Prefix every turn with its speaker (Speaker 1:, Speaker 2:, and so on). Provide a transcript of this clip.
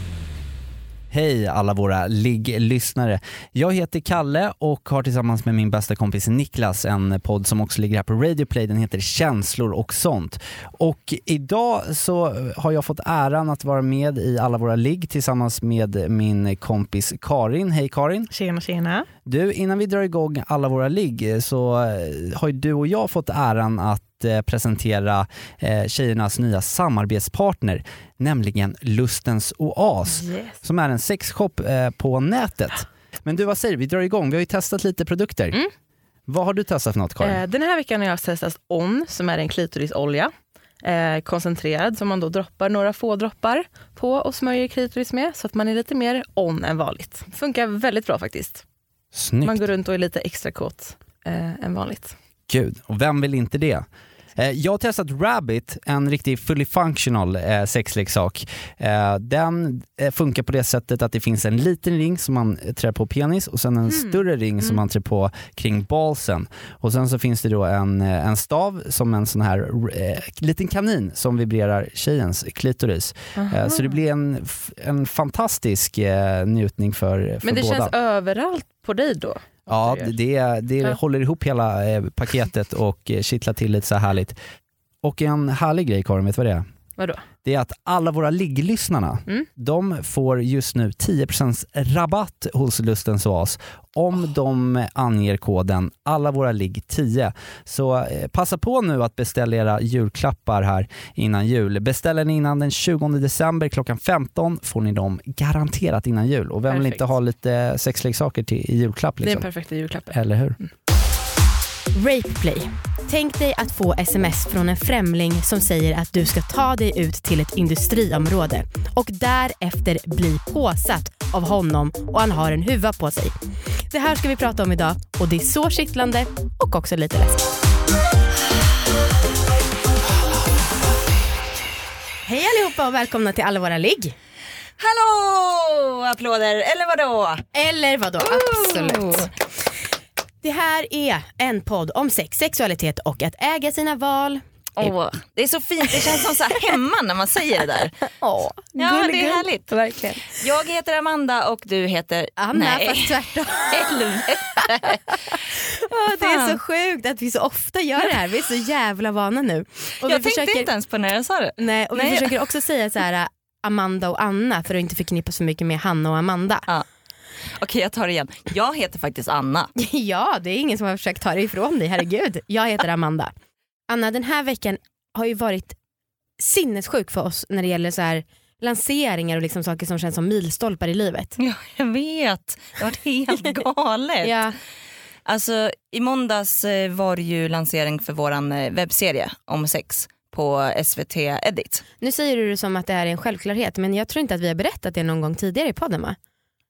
Speaker 1: Hej alla våra ligg-lyssnare. Jag heter Kalle och har tillsammans med min bästa kompis Niklas en podd som också ligger här på Radioplay. Den heter Känslor och sånt. Och idag så har jag fått äran att vara med i alla våra ligg tillsammans med min kompis Karin. Hej Karin!
Speaker 2: Tjena tjena.
Speaker 1: Du, innan vi drar igång alla våra ligg så eh, har ju du och jag fått äran att eh, presentera eh, tjejernas nya samarbetspartner, nämligen Lustens Oas,
Speaker 2: Yes.
Speaker 1: som är en sexshop eh, på nätet. Men du, vad säger du? Vi drar igång. Vi har ju testat lite produkter.
Speaker 2: Mm.
Speaker 1: Vad har du testat för något Karin?
Speaker 2: Eh, den här veckan har jag testat On som är en klitorisolja. Eh, koncentrerad som man då droppar några få droppar på och smörjer klitoris med så att man är lite mer on än vanligt. Funkar väldigt bra faktiskt.
Speaker 1: Snyggt.
Speaker 2: Man går runt och är lite extra kåt eh, än vanligt.
Speaker 1: Gud, och vem vill inte det? Eh, Jag har testat Rabbit, en riktig fully functional eh, sexleksak. Eh, Den funkar på det sättet att det finns en liten ring som man trär på penis och sen en större ring som man trär på kring balsen. Och sen så finns det då en, en stav som en sån här liten kanin som vibrerar tjejens klitoris. Eh, Så det blir en, en fantastisk njutning för, för
Speaker 2: Men det
Speaker 1: båda.
Speaker 2: känns överallt på dig då?
Speaker 1: Ja, det, det
Speaker 2: Ja.
Speaker 1: håller ihop hela eh, paketet och eh, kittlar till lite så här härligt. Och en härlig grej Karin, vet du vad det är?
Speaker 2: Vadå?
Speaker 1: Det är att alla våra ligglyssnarna,
Speaker 2: Mm.
Speaker 1: de får just nu 10% rabatt hos Lustens Oas om de anger koden alla våra ligg 10. Så eh, passa på nu att beställa era julklappar här innan jul. Beställer ni innan den 20 december klockan 15 får ni dem garanterat innan jul. Och vem vill
Speaker 2: Perfekt.
Speaker 1: inte ha lite sexleksaker till i julklapp?
Speaker 2: Det är
Speaker 1: Liksom?
Speaker 2: perfekta julklappen.
Speaker 1: Eller hur?
Speaker 3: Rapeplay. Tänk dig att få sms från en främling som säger att du ska ta dig ut till ett industriområde och därefter bli påsatt av honom och han har en huva på sig. Det här ska vi prata om idag och det är så kittlande och också lite läskigt. Hej allihopa och välkomna till alla våra ligg.
Speaker 4: Hallå! Applåder, eller vadå?
Speaker 3: Eller vadå? Absolut. Det här är en podd om sex, sexualitet och att äga sina val.
Speaker 4: Åh, det är så fint, det känns som så hemma när man säger det där.
Speaker 3: Åh,
Speaker 4: Ja, det är härligt.
Speaker 3: Verkligen.
Speaker 4: Jag heter Amanda och du heter...
Speaker 3: Anna
Speaker 4: Nej,
Speaker 3: fast tvärtom. Ja, det är så sjukt att vi så ofta gör det här. Vi är så jävla vana nu. Och
Speaker 4: Jag
Speaker 3: vi
Speaker 4: tänkte inte ens på när jag sa det.
Speaker 3: Nej, och vi
Speaker 4: Nej.
Speaker 3: försöker också säga så här äh, Amanda och Anna för att inte förknippa så mycket med Hanna och Amanda.
Speaker 4: Ja. Okej, jag tar det igen. Jag heter faktiskt Anna.
Speaker 3: Ja, det är ingen som har försökt ta det ifrån dig, herregud. Jag heter Amanda. Anna, den här veckan har ju varit sinnessjuk för oss när det gäller så här lanseringar och liksom saker som känns som milstolpar i livet.
Speaker 4: Ja, jag vet. Det har varit helt galet.
Speaker 3: Ja,
Speaker 4: Alltså, I måndags eh, var det ju lansering för vår webbserie om sex på SVT Edit.
Speaker 3: nu säger du det som att det är en självklarhet men jag tror inte att vi har berättat det någon gång tidigare i podden va?